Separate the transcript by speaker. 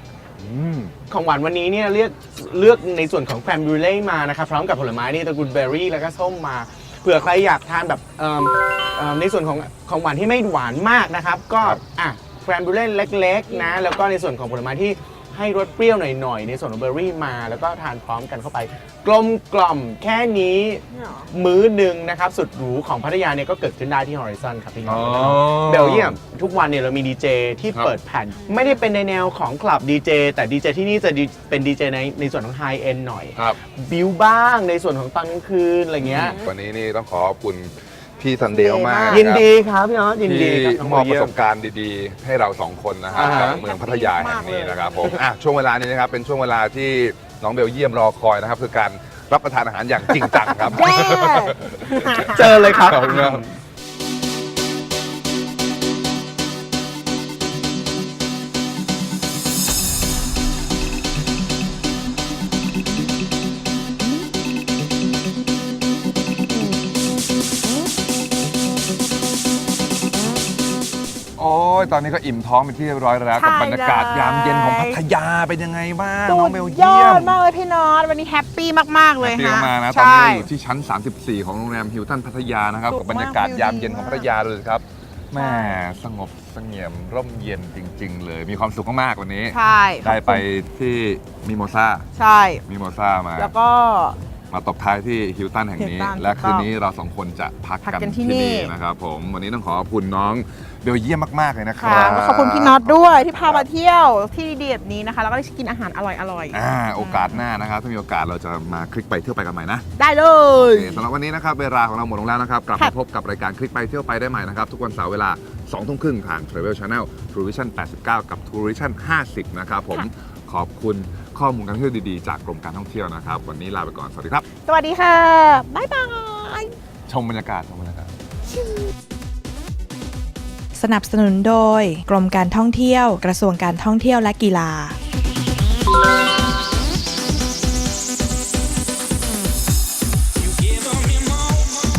Speaker 1: อืม
Speaker 2: ของหวานวันนี้เนี่ยเลือกเลือกในส่วนของแครมบูเล่มานะครับพร้อมกับผลไม้นี่ตระกูลเบอร์รี่แล้วก็ส้มมาเผื่อใครอยากทานแบบเอิ่มเอิ่มในส่วนของของหวานที่ไม่หวานมากนะครับ ก็
Speaker 1: ครับ
Speaker 2: อะแครมบูเล่เล็กๆนะ แล้วก็ในส่วนของผลไม้ที่ ให้รสเปรี้ยวหน่อยๆ ในส่วนของเบอร์รี่มา แล้วก็ทานพร้อมกันเข้าไป กลมกล่อมแค่นี้
Speaker 3: เนี่ยเหรอ
Speaker 2: มื้อหนึ่งนะครับ สุดหรูของพัทยาเนี่ยก็เกิดขึ้นได้ที่ Horizon ครับพี่น้
Speaker 1: อ๋
Speaker 2: อ
Speaker 1: อง
Speaker 2: เบลเยียมทุกวันเนี่ยเรามีดีเจที่
Speaker 1: ครับ
Speaker 2: เปิดแผ่น ไม่ได้เป็นในแนวของคลับดีเจแต่ดีเจที่นี่จะดีเป็นดีเจในในส่วนของไฮเอ็นหน่อย
Speaker 1: ครับ
Speaker 2: บิวบ้างในส่วนของตอนกลางคืนอะไรเงี้ย
Speaker 1: วันนี้นี่ต้องขอขอบคุณ พี่ซันเดลมาก
Speaker 2: ยิน
Speaker 1: ครับ
Speaker 2: ดีครับพี่น้องยินดี
Speaker 1: ที่
Speaker 2: ครับ
Speaker 1: มอบประสบ
Speaker 2: เยี่ยม
Speaker 1: การณ์ดีๆ ให้เราสองคนนะครับ
Speaker 2: อ่าฮะ
Speaker 1: กับเมืองพัทยาแห่งนี้นะครับผมอะช่วงเวลานี้นะครับเป็นช่วงเวลาที่น้องเบลเยี่ยมรอคอยนะครับคือการรับประทานอาหารอย่างจริงจังครับ
Speaker 3: แย่
Speaker 2: เจอเลยครับ
Speaker 1: ยตอนนี้ก็อิ่มท้องเป็นที่เรียบร้อยแล้วกับบรรยากาศยามเย็นของพัทยาเป็นยังไงบ้างน้องเบล
Speaker 3: ย
Speaker 1: เยี่
Speaker 3: อย
Speaker 1: ม
Speaker 3: ดมากเลยพี่น็อตวันนี้แฮปปี้มากๆเลย
Speaker 1: เปรี้ยว
Speaker 3: ฮะ
Speaker 1: มากนะตอน
Speaker 3: ใช่
Speaker 1: นี้เราอยู่ที่ชั้น 34 ของโรงแรมฮิลตันพัทยานะครับ
Speaker 3: สุ
Speaker 1: กับ
Speaker 3: ขมาก
Speaker 1: บรรยากาศยามเย็นของ
Speaker 3: วิวดีมาก
Speaker 1: พัทยาเลยครับแม่สงบเสงี่ยมร่มเย็นจริง ๆ เลย มีความสุขมากๆวันนี้
Speaker 3: ใช่
Speaker 1: ได้ไปที่มิโมซา
Speaker 3: ใช่
Speaker 1: มิโมซามา
Speaker 3: แล้วก็
Speaker 1: มาตบท้ายที่ฮิลตันแห่งนี้
Speaker 3: Hilton
Speaker 1: และคืน
Speaker 3: ถูกต้อง
Speaker 1: นี้เราสองคนจะพัก
Speaker 3: พัก
Speaker 1: กัน
Speaker 3: กันที่
Speaker 1: ที่
Speaker 3: นี่
Speaker 1: นี่นะครับผมวันนี้ต้องขอขอบคุณน้องเบลเยียมมากๆเลยนะครั
Speaker 3: ค่ะ
Speaker 1: บ
Speaker 3: แล้วขอบคุณพี่น็อตด้วยที่พามาเที่ยวที่ดีๆแบบนี้นะคะ แล้วก็ได้กินอาหารอร่อย
Speaker 1: อ่าโอกาสหน้านะครับถ้ามีโอกาสเราจะมาคลิกไปเที่ยวไปกันใหม่นะ
Speaker 3: ๆ ได้เล
Speaker 1: โอยเคสำหรับวันนี้นะครับเวลาของเราหมดลงแล้วนะครับกลับ
Speaker 3: ครั
Speaker 1: มา
Speaker 3: บ
Speaker 1: พบกับรายการคลิกไปเที่ยวไปได้ใหม่นะครับ ทุกวันเสาร์เวลา2ทุ่มครึ่งทาง Travel Channel True Vision 89 กับ True Vision 50 นะครับผมขอบคุณ ข้อมูลการเที่ยวดีๆ จากกรมการท่องเที่ยวนะครับ วันนี้ลาไปก่อน สวัสดีครับ
Speaker 3: สวัสดีค่ะ บ๊ายบาย
Speaker 1: ชมบรรยากาศชมบรรยากาศ
Speaker 4: สนับสนุนโดย กรมการท่องเที่ยว กระทรวงการท่องเที่ยวและกีฬา